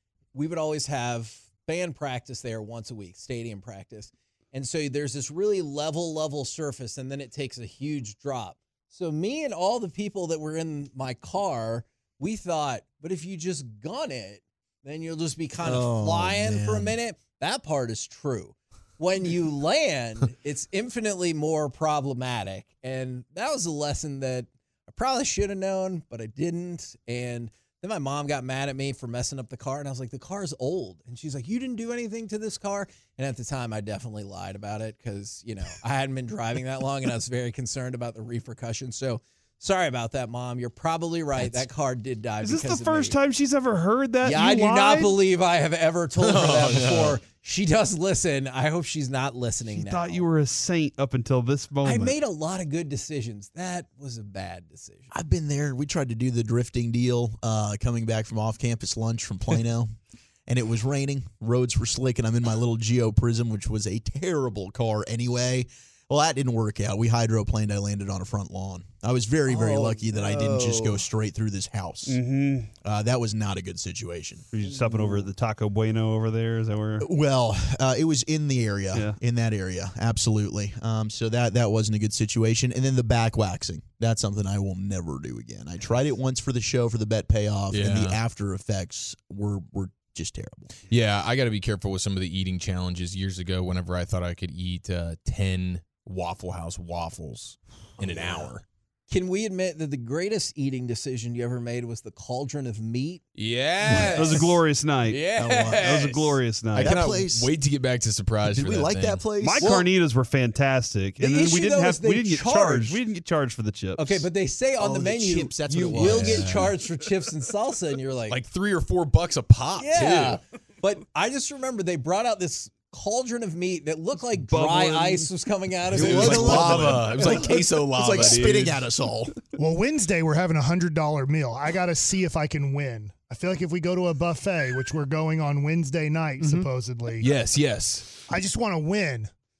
we would always have band practice there once a week, stadium practice. And so there's this really level, level surface, and then it takes a huge drop. So me and all the people that were in my car, we thought, but if you just gun it, then you'll just be kind of Oh, flying for a man. minute. That part is true. When you land, it's infinitely more problematic. And that was a lesson that I probably should have known, but I didn't. And then my mom got mad at me for messing up the car. And I was like, the car's old. And she's like, you didn't do anything to this car. And at the time, I definitely lied about it because, you know, I hadn't been driving that long and I was very concerned about the repercussions. So sorry about that, mom. You're probably right. that car did die. Is this the because of me. first time she's ever heard that? Yeah, You I do not lied? believe I have ever told her that Oh, no. before. She does listen. I hope she's not listening She now. thought you were a saint up until this I moment. made a lot of good decisions. That was a bad decision. I've been there. We tried to do the drifting deal uh, coming back from off campus lunch from Plano, and it was raining. Roads were slick, and I'm in my little Geo Prism, which was a terrible car anyway. Well, that didn't work out. We hydroplaned. I landed on a front lawn. I was very, very Oh, lucky that I didn't just no. Mm. go straight through this house. Mhm. Uh, that was not a good situation. Were you stopping over at the Taco Bueno over there? Is that where? Well, uh, it was in the area, in that area, absolutely. Um, so that that wasn't a good situation. And then the back waxing, that's something I will never do again. I tried it once for the show for the bet payoff, and Yeah. the after effects were were just terrible. Yeah, I got to be careful with some of the eating challenges. Years ago, whenever I thought I could eat uh, ten Waffle House waffles Oh, in an hour. Can we admit that the greatest eating decision you ever made was the cauldron of meat? Yeah, That was a glorious night. Yes. That was a glorious night. I cannot wait to get back to surprise. for thing. My Well- carnitas were fantastic, and The then issue, we didn't though, have is they we didn't get charged. charged. We didn't get charged for the chips. Okay, but they say on Oh, the the menu chips, that's what you it was. will get Yeah. charged for chips and salsa, and you're like, like three or four bucks a pop. yeah. too. but I just remember they brought out this cauldron of meat that looked like dry Bubbling. ice was coming out of It it. was like lava. bubbling. It was like queso lava, It's like spitting dude. at us all. Well, Wednesday we're having a hundred dollar meal. I gotta see if I can win. I feel like if we go to a buffet, which we're going on Wednesday night Mm-hmm. supposedly, Yes, yes. I just want to win.